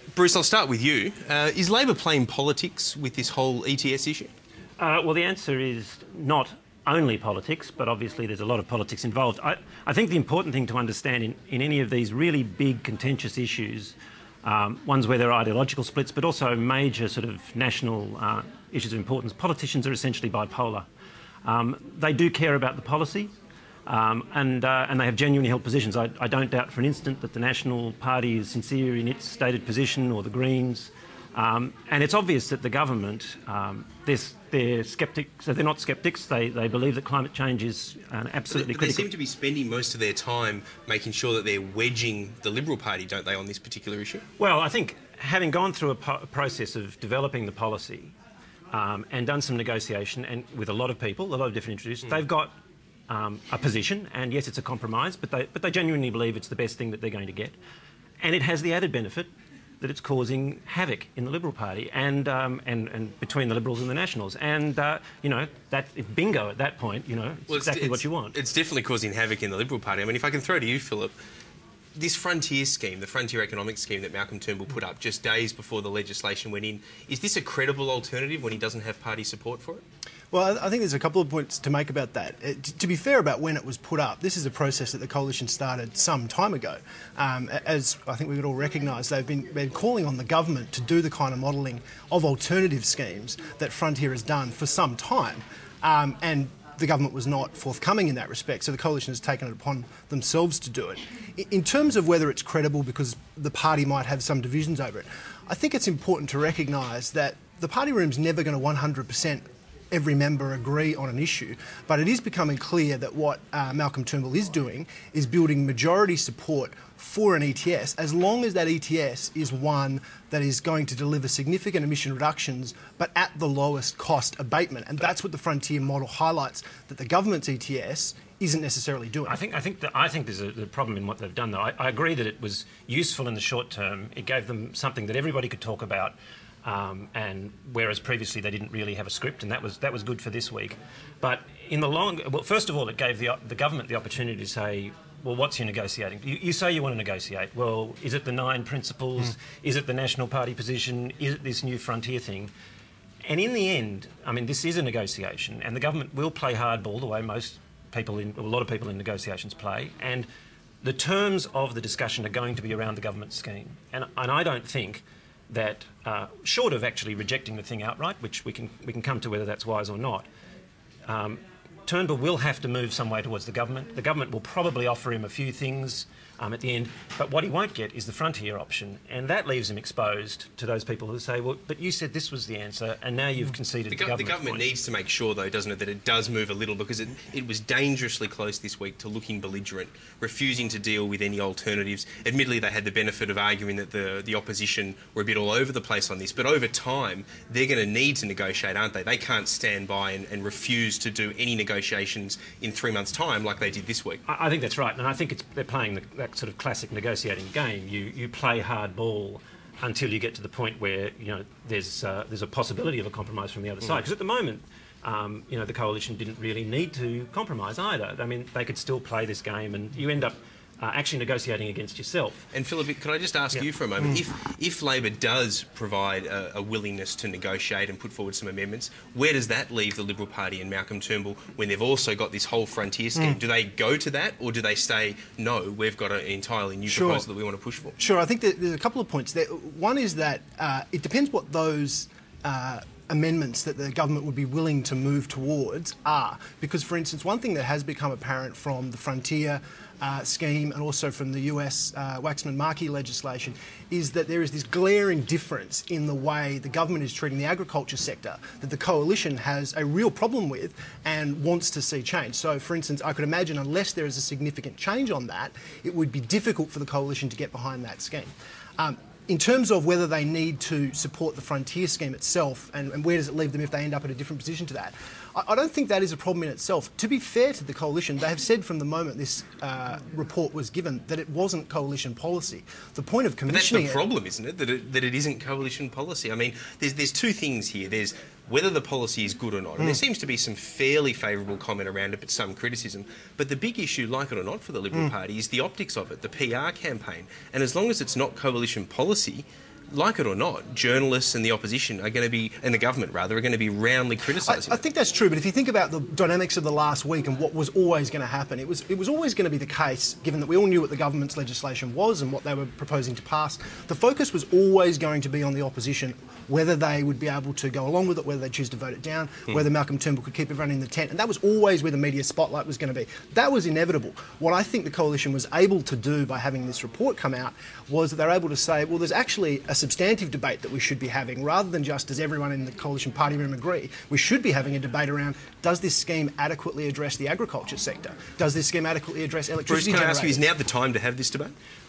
Bruce, I'll start with you. Uh, is Labor playing politics with this whole ETS issue? Uh, well, the answer is not only politics, but obviously there's a lot of politics involved. I, I think the important thing to understand in, in any of these really big contentious issues, um, ones where there are ideological splits, but also major sort of national uh, issues of importance, politicians are essentially bipolar. Um, they do care about the policy, um, and, uh, and they have genuinely held positions. I, I, don't doubt for an instant that the National Party is sincere in its stated position, or the Greens. Um, and it's obvious that the government, um, they're, they're skeptics, so they're not skeptics, they, they believe that climate change is an absolutely but critical... They seem to be spending most of their time making sure that they're wedging the Liberal Party, don't they, on this particular issue? Well, I think having gone through a, po- process of developing the policy um, and done some negotiation and with a lot of people, a lot of different interests, mm. they've got um, a position, and yes, it's a compromise, but they, but they genuinely believe it's the best thing that they're going to get. And it has the added benefit that it's causing havoc in the Liberal Party and, um, and, and between the Liberals and the Nationals. And, uh, you know, that bingo at that point, you know, it's, well, exactly it's, what you want. It's definitely causing havoc in the Liberal Party. I mean, if I can throw to you, Philip, this frontier scheme, the frontier economic scheme that Malcolm Turnbull put up just days before the legislation went in, is this a credible alternative when he doesn't have party support for it? Well, I think there's a couple of points to make about that. It, to be fair about when it was put up, this is a process that the coalition started some time ago. Um, as I think we would all recognise, they've been, been calling on the government to do the kind of modelling of alternative schemes that Frontier has done for some time. Um, and the government was not forthcoming in that respect, so the coalition has taken it upon themselves to do it. In terms of whether it's credible because the party might have some divisions over it, I think it's important to recognise that the party room's never going to 100% every member agree on an issue, but it is becoming clear that what uh, Malcolm Turnbull is doing is building majority support for an ETS, as long as that ETS is one that is going to deliver significant emission reductions, but at the lowest cost abatement. And that's what the frontier model highlights that the government's ETS isn't necessarily doing. I think I think I think there's a, a, problem in what they've done. Though I, I agree that it was useful in the short term. It gave them something that everybody could talk about. Um, and whereas previously they didn't really have a script, and that was that was good for this week. But in the long, well, first of all, it gave the the government the opportunity to say, well, what's your negotiating? You, you say you want to negotiate. Well, is it the nine principles? Mm. Is it the National Party position? Is it this new frontier thing? And in the end, I mean, this is a negotiation, and the government will play hardball the way most people, in, a lot of people in negotiations play, and the terms of the discussion are going to be around the government scheme. And, and I don't think that, uh, short of actually rejecting the thing outright, which we can, we can come to whether that's wise or not, um, Turnbull will have to move some way towards the government. The government will probably offer him a few things um, at the end. But what he won't get is the frontier option, and that leaves him exposed to those people who say, "Well, but you said this was the answer, and now you've conceded." The, go- government, the government needs to make sure, though, doesn't it, that it does move a little because it, it was dangerously close this week to looking belligerent, refusing to deal with any alternatives. Admittedly, they had the benefit of arguing that the the opposition were a bit all over the place on this, but over time they're going to need to negotiate, aren't they? They can't stand by and, and refuse to do any negotiations in three months' time like they did this week. I, I think that's right, and I think they're playing the, that sort of classic negotiating game. You you play hard ball until you get to the point where you know there's uh, there's a possibility of a compromise from the other side. Because mm. at the moment, um, you know, the coalition didn't really need to compromise either. I mean, they could still play this game, and you end up uh, actually negotiating against yourself. And Philip, could I just ask you for a moment? Mm. If if Labor does provide a, a, willingness to negotiate and put forward some amendments, where does that leave the Liberal Party and Malcolm Turnbull when they've also got this whole frontier scheme? Mm. Do they go to that, or do they say no? We've got an entirely new sure. proposal that we want to push for. Sure, I think there's a couple of points there. One is that uh, it depends what those. Uh, amendments that the government would be willing to move towards are. Because, for instance, one thing that has become apparent from the frontier uh, scheme and also from the US uh, Waxman Markey legislation is that there is this glaring difference in the way the government is treating the agriculture sector that the coalition has a real problem with and wants to see change. So, for instance, I could imagine unless there is a significant change on that, it would be difficult for the coalition to get behind that scheme. Um, in terms of whether they need to support the frontier scheme itself and, and, where does it leave them if they end up in a different position to that, I, I, don't think that is a problem in itself. To be fair to the coalition, they have said from the moment this uh, report was given that it wasn't coalition policy. The point of commissioning. But that's the problem, isn't it? That, it? that it isn't coalition policy. I mean, there's, there's two things here. There's whether the policy is good or not. And there seems to be some fairly favourable comment around it, but some criticism. But the big issue, like it or not, for the Liberal mm. Party is the optics of it, the PR campaign. And as long as it's not coalition policy, like it or not, journalists and the opposition are going to be, and the government rather, are going to be roundly criticising. I, I, think that's true, but if you think about the dynamics of the last week and what was always going to happen, it was it was always going to be the case, given that we all knew what the government's legislation was and what they were proposing to pass. The focus was always going to be on the opposition, whether they would be able to go along with it, whether they choose to vote it down, hmm. whether Malcolm Turnbull could keep everyone in the tent, and that was always where the media spotlight was going to be. That was inevitable. What I think the coalition was able to do by having this report come out was that they're able to say, well, there's actually a substantive debate that we should be having, rather than just does everyone in the coalition party room agree. We should be having a debate around does this scheme adequately address the agriculture sector? Does this scheme adequately address electricity? Bruce, can I ask you, is now the time to have this debate?